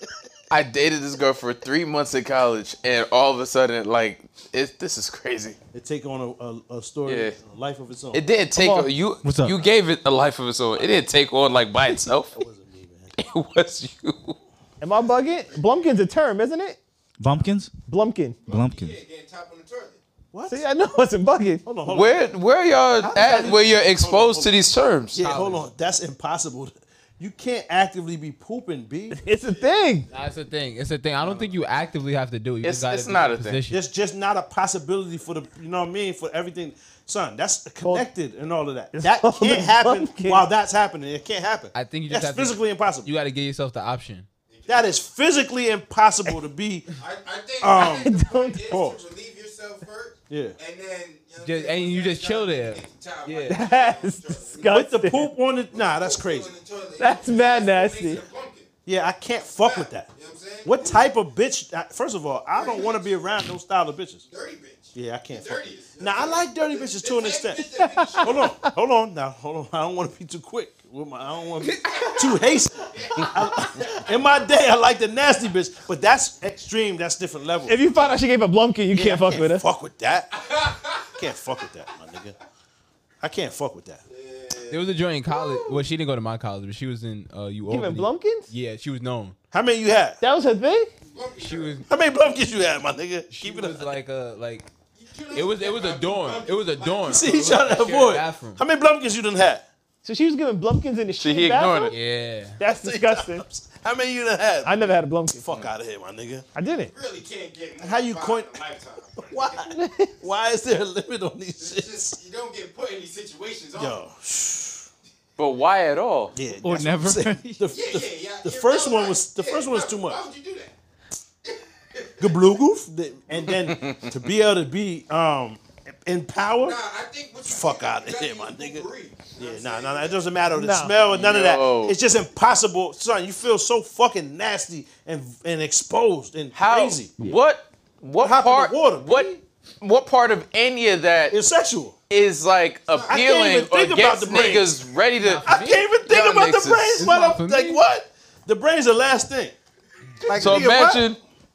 I dated this girl for three months in college, and all of a sudden, like, it, this is crazy. It take on a, a, a story, Yeah. a life of its own. It didn't take on. you. What's up? You gave it a life of its own. It didn't take on like by itself. it was you. Am I bugging? Blumpkin's a term, isn't it? Bumpkins? Blumpkin. Blumpkins. What? See, I know it's a bugging. hold on, hold on. Where where y'all at? you- Where you're exposed to these terms? Yeah, hold on. That's impossible. You can't actively be pooping, B. It's a thing. That's the thing. It's a thing. I don't think you actively have to do it. You It's- just gotta it's be not in a thing. position. It's just not a possibility for the, you know what I mean, for everything. Son, that's connected and all of that. That called can't a happen bumpkin. while that's happening. It can't happen. I think you just that's have to- physically impossible. You got to give yourself the option. that is physically impossible to be. I, I think, I Um, think the point don't is pause. to relieve yourself first. Yeah. And then you Just- and you just chill there. Yeah. That's With the disgusting. poop on it, nah, that's crazy. That's mad nasty. Yeah, I can't fuck with that. You know what I'm saying? What type of bitch? I- First of all, I don't want to be around those style of bitches. Dirty bitch. Yeah, I can't fuck. Dirtiest. Now I like dirty bitches to an extent. Bitch that bitch hold on, hold on. Now, hold on. I don't want to be too quick. With my, I don't want to be too hasty. I- in my day, I like the nasty bitch, but that's extreme. That's different level. If you find out she gave a Blumpkin, you I can't fuck with her. Fuck with that. can't fuck with that, my nigga. I can't fuck with that. There was a joint in college. Well, she didn't go to my college, but she was in uh, you. Giving Blumpkins? Yeah, she was known. How many you had? That was her thing? She was. How many blumpkins you had, my nigga? She Keep it was up. like a like. It was it was a dorm. It was a dorm. See, he trying to shared avoid. bathroom. How many blumpkins you done had? So she was giving Blumpkins in the shit. he ignoring it. Yeah. That's disgusting. How many you done had? I never had a Blumpkin. fuck out of here, my nigga. I didn't. really can't get How you five coin- in a lifetime. Why? Why is there a limit on these It's shits? just you don't get put in these situations. often. Yo, But why at all? yeah. Or that's what I'm never. saying. The, Yeah, the- yeah, yeah. the You're first right. one was the Yeah, first one was why- too much. Why would you do that? Gablugoof, the- and then to be able to be um in power. Nah, I think what you Fuck do, outta you gotta here, my use nigga. potpourri. Yeah, nah, nah, nah, it doesn't matter the Nah. smell or none of Yo. that. It's just impossible, son. You feel so fucking nasty and and exposed and How? crazy. What? What Hop in the part? water, what? What part of any of that It's sexual. is like can't even appealing or think about gets the brain. niggas ready to? I can't even think Y'all about niggas the brains, is- but not for I'm like, me. what? The brain's the last thing. Like, So nigga, what? imagine